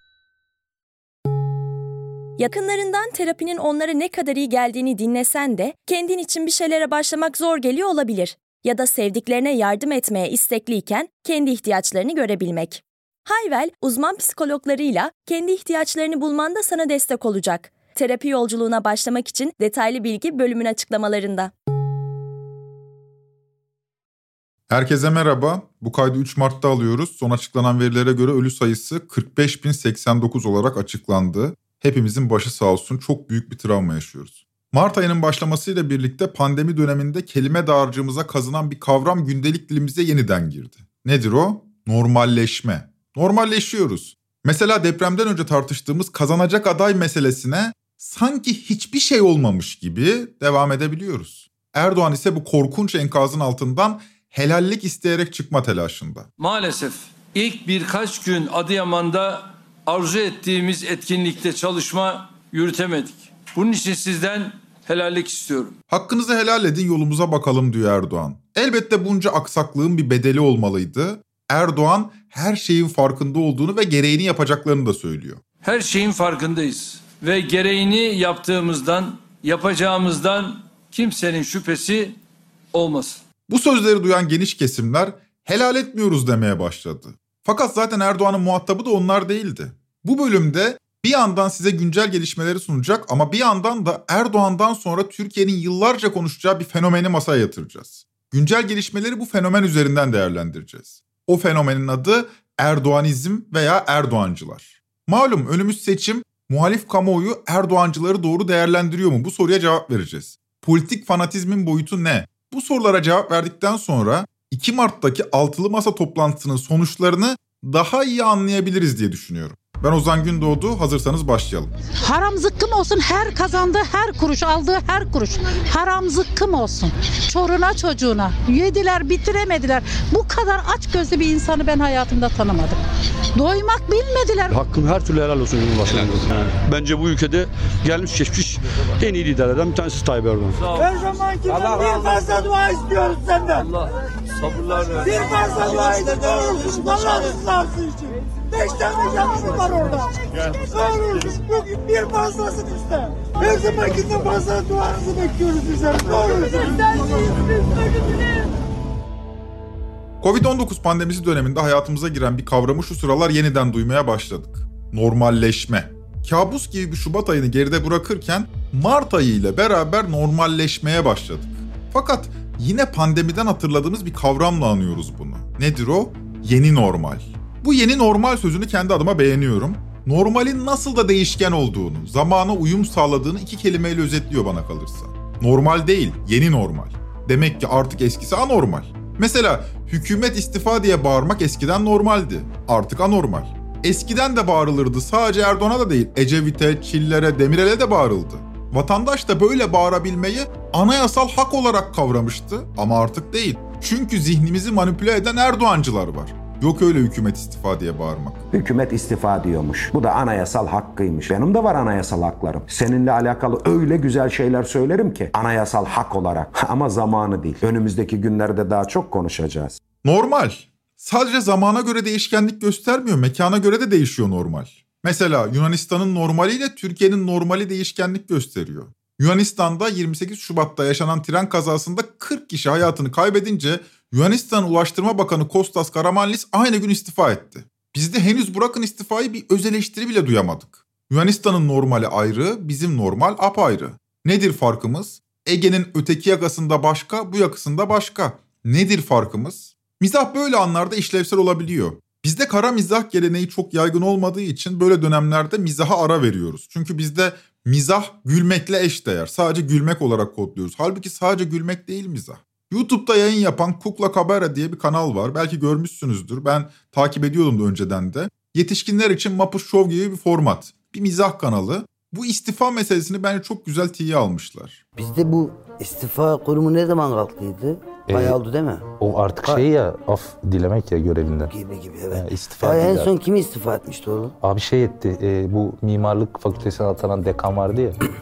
Yakınlarından terapinin onlara ne kadar iyi geldiğini dinlesen de kendin için bir şeylere başlamak zor geliyor olabilir. Ya da sevdiklerine yardım etmeye istekliyken kendi ihtiyaçlarını görebilmek. Hayvel, uzman psikologlarıyla kendi ihtiyaçlarını bulmanda sana destek olacak. Terapi yolculuğuna başlamak için detaylı bilgi bölümün açıklamalarında. Herkese merhaba. Bu kaydı 3 Mart'ta alıyoruz. Son açıklanan verilere göre ölü sayısı 45.089 olarak açıklandı. Hepimizin başı sağ olsun çok büyük bir travma yaşıyoruz. Mart ayının başlamasıyla birlikte pandemi döneminde kelime dağarcığımıza kazınan bir kavram gündelik dilimize yeniden girdi. Nedir o? Normalleşme. Normalleşiyoruz. Mesela depremden önce tartıştığımız kazanacak aday meselesine sanki hiçbir şey olmamış gibi devam edebiliyoruz. Erdoğan ise bu korkunç enkazın altından helallik isteyerek çıkma telaşında. Maalesef ilk birkaç gün Adıyaman'da arzu ettiğimiz etkinlikte çalışma yürütemedik. Bunun için sizden helallik istiyorum. Hakkınızı helal edin yolumuza bakalım diyor Erdoğan. Elbette bunca aksaklığın bir bedeli olmalıydı. Erdoğan her şeyin farkında olduğunu ve gereğini yapacaklarını da söylüyor. Her şeyin farkındayız ve gereğini yaptığımızdan, yapacağımızdan kimsenin şüphesi olmasın. Bu sözleri duyan geniş kesimler helal etmiyoruz demeye başladı. Fakat zaten Erdoğan'ın muhatabı da onlar değildi. Bu bölümde bir yandan size güncel gelişmeleri sunacak ama bir yandan da Erdoğan'dan sonra Türkiye'nin yıllarca konuşacağı bir fenomeni masaya yatıracağız. Güncel gelişmeleri bu fenomen üzerinden değerlendireceğiz. O fenomenin adı Erdoğanizm veya Erdoğancılar. Malum önümüz seçim, muhalif kamuoyu Erdoğancıları doğru değerlendiriyor mu? Bu soruya cevap vereceğiz. Politik fanatizmin boyutu ne? Bu sorulara cevap verdikten sonra 2 Mart'taki altılı masa toplantısının sonuçlarını daha iyi anlayabiliriz diye düşünüyorum. Ben Ozan Gündoğdu. Hazırsanız başlayalım. Haram zıkkım olsun her kazandığı her kuruş aldığı her kuruş. Haram zıkkım olsun. Çoruna çocuğuna. Yediler bitiremediler. Bu kadar aç gözlü bir insanı ben hayatımda tanımadım. Doymak bilmediler. Hakkın her türlü helal olsun Cumhurbaşkanı. Bence bu ülkede gelmiş geçmiş en iyi liderlerden bir tanesi Tayyip Erdoğan. Her zamankinden bir fazla dua istiyoruz senden. Allah sabırlar ver. Bir fazla dua istiyoruz. Allah rızası için. Beş tane canım var orada. Olursun bugün bir fazlasını iste. Her zamankinden fazla duanızı bekliyoruz bizler. Ne olursun. Covid-19 pandemisi döneminde hayatımıza giren bir kavramı şu sıralar yeniden duymaya başladık. Normalleşme. Kabus gibi bir Şubat ayını geride bırakırken Mart ayı ile beraber normalleşmeye başladık. Fakat yine pandemiden hatırladığımız bir kavramla anıyoruz bunu. Nedir o? Yeni normal. Bu yeni normal sözünü kendi adıma beğeniyorum. Normalin nasıl da değişken olduğunu, zamana uyum sağladığını iki kelimeyle özetliyor bana kalırsa. Normal değil, yeni normal. Demek ki artık eskisi anormal. Mesela hükümet istifa diye bağırmak eskiden normaldi. Artık anormal. Eskiden de bağırılırdı sadece Erdoğan'a da değil Ecevit'e, Çiller'e, Demirel'e de bağırıldı. Vatandaş da böyle bağırabilmeyi anayasal hak olarak kavramıştı ama artık değil. Çünkü zihnimizi manipüle eden Erdoğancılar var. Yok öyle hükümet istifa diye bağırmak. Hükümet istifa diyormuş. Bu da anayasal hakkıymış. Benim de var anayasal haklarım. Seninle alakalı öyle güzel şeyler söylerim ki anayasal hak olarak. Ama zamanı değil. Önümüzdeki günlerde daha çok konuşacağız. Normal. Sadece zamana göre değişkenlik göstermiyor, mekana göre de değişiyor normal. Mesela Yunanistan'ın normaliyle Türkiye'nin normali değişkenlik gösteriyor. Yunanistan'da 28 Şubat'ta yaşanan tren kazasında 40 kişi hayatını kaybedince Yunanistan Ulaştırma Bakanı Kostas Karamanlis aynı gün istifa etti. Bizde henüz bırakın istifayı bir öz eleştiri bile duyamadık. Yunanistan'ın normali ayrı, bizim normal apayrı. Nedir farkımız? Ege'nin öteki yakasında başka, bu yakasında başka. Nedir farkımız? Mizah böyle anlarda işlevsel olabiliyor. Bizde kara mizah geleneği çok yaygın olmadığı için böyle dönemlerde mizaha ara veriyoruz. Çünkü bizde mizah gülmekle eşdeğer. Sadece gülmek olarak kodluyoruz. Halbuki sadece gülmek değil mizah. YouTube'da yayın yapan Kukla Kabera diye bir kanal var. Belki görmüşsünüzdür. Ben takip ediyordum da önceden de. Yetişkinler için Mapuş Show gibi bir format. Bir mizah kanalı. Bu istifa meselesini bence çok güzel tiye almışlar. Bizde bu istifa kurumu ne zaman kalktıydı? Bayağı oldu değil mi? O artık şey ya af dilemek ya görevinden. Gibi gibi evet. Yani istifa Ay, en son artık. kimi istifa etmişti oğlum? Abi şey etti e, bu mimarlık fakültesine atanan dekan vardı ya.